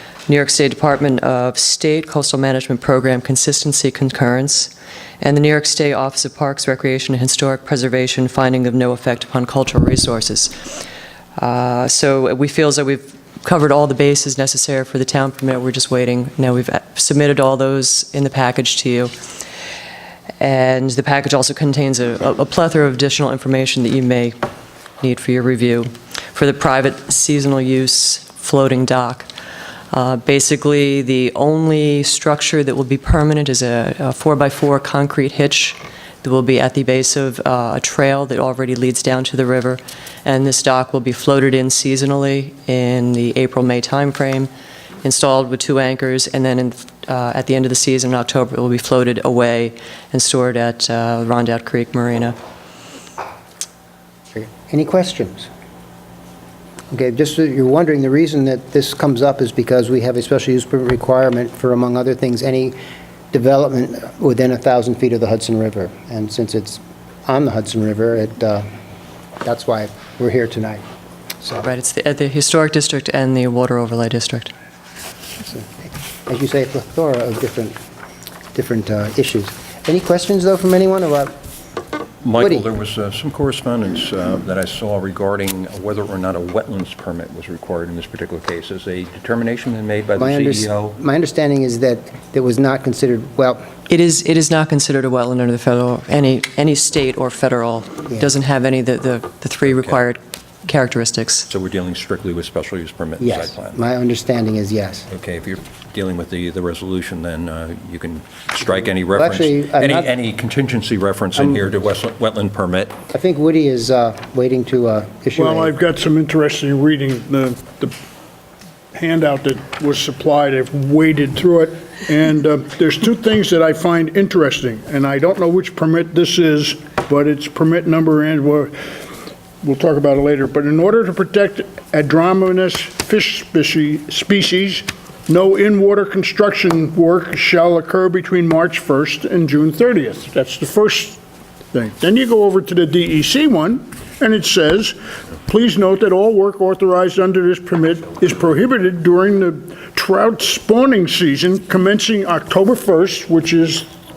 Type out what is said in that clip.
New York State Department of State Coastal Management Program Consistency Concurrence, and the New York State Office of Parks, Recreation, and Historic Preservation Finding of No Effect Upon Cultural Resources. Uh, So we feel as though we've covered all the bases necessary for the town permit. We're just waiting. Now, we've uh, submitted all those in the package to you. And the package also contains a a plethora of additional information that you may need for your review for the private seasonal use floating dock. Uh, Basically, the only structure that will be permanent is a a four-by-four concrete hitch that will be at the base of uh, a trail that already leads down to the river, and this dock will be floated in seasonally in the April-May timeframe, installed with two anchors, and then in, uh, at the end of the season, in October, it will be floated away and stored at uh, Rondout Creek Marina. Any questions? Okay, just so you're wondering, the reason that this comes up is because we have a special use permit requirement for, among other things, any development within a 1,000 feet of the Hudson River. And since it's on the Hudson River, it, uh, that's why we're here tonight. So, Right, it's the- at the Historic District and the Water Overlay District. so, as you say, a plethora of different, different uh, issues. Any questions, though, from anyone about, Woody. Michael, there was uh, some correspondence uh, that I saw regarding whether or not a wetlands permit was required in this particular case. Has a determination been made by the E my under- CEO? my understanding is that it was not considered, well, It is, it is not considered a wetland under the federal, any, any state or federal, Yeah. doesn't have any of the, the the three required characteristics. So we're dealing strictly with special use permit and site yes. plan? My understanding is yes. Okay, if you're dealing with the, the resolution, then uh, you can strike any Well, reference, actually, I'm any, not- any contingency reference in here to wes- wetland permit. I think Woody is uh, waiting to uh, issue Well, I've a... got some interesting reading. The the handout that was supplied, I've waded through it, and uh, there's two things that I find interesting, and I don't know which permit this is, but it's permit number, and we're- we'll talk about it later, but in order to protect adromonous fish speci- species, no in-water construction work shall occur between March 1st and June 30th. That's the first thing. Then you go over to the DEC one, and it says, please note that all work authorized under this permit is prohibited during the trout spawning season commencing October 1st, which is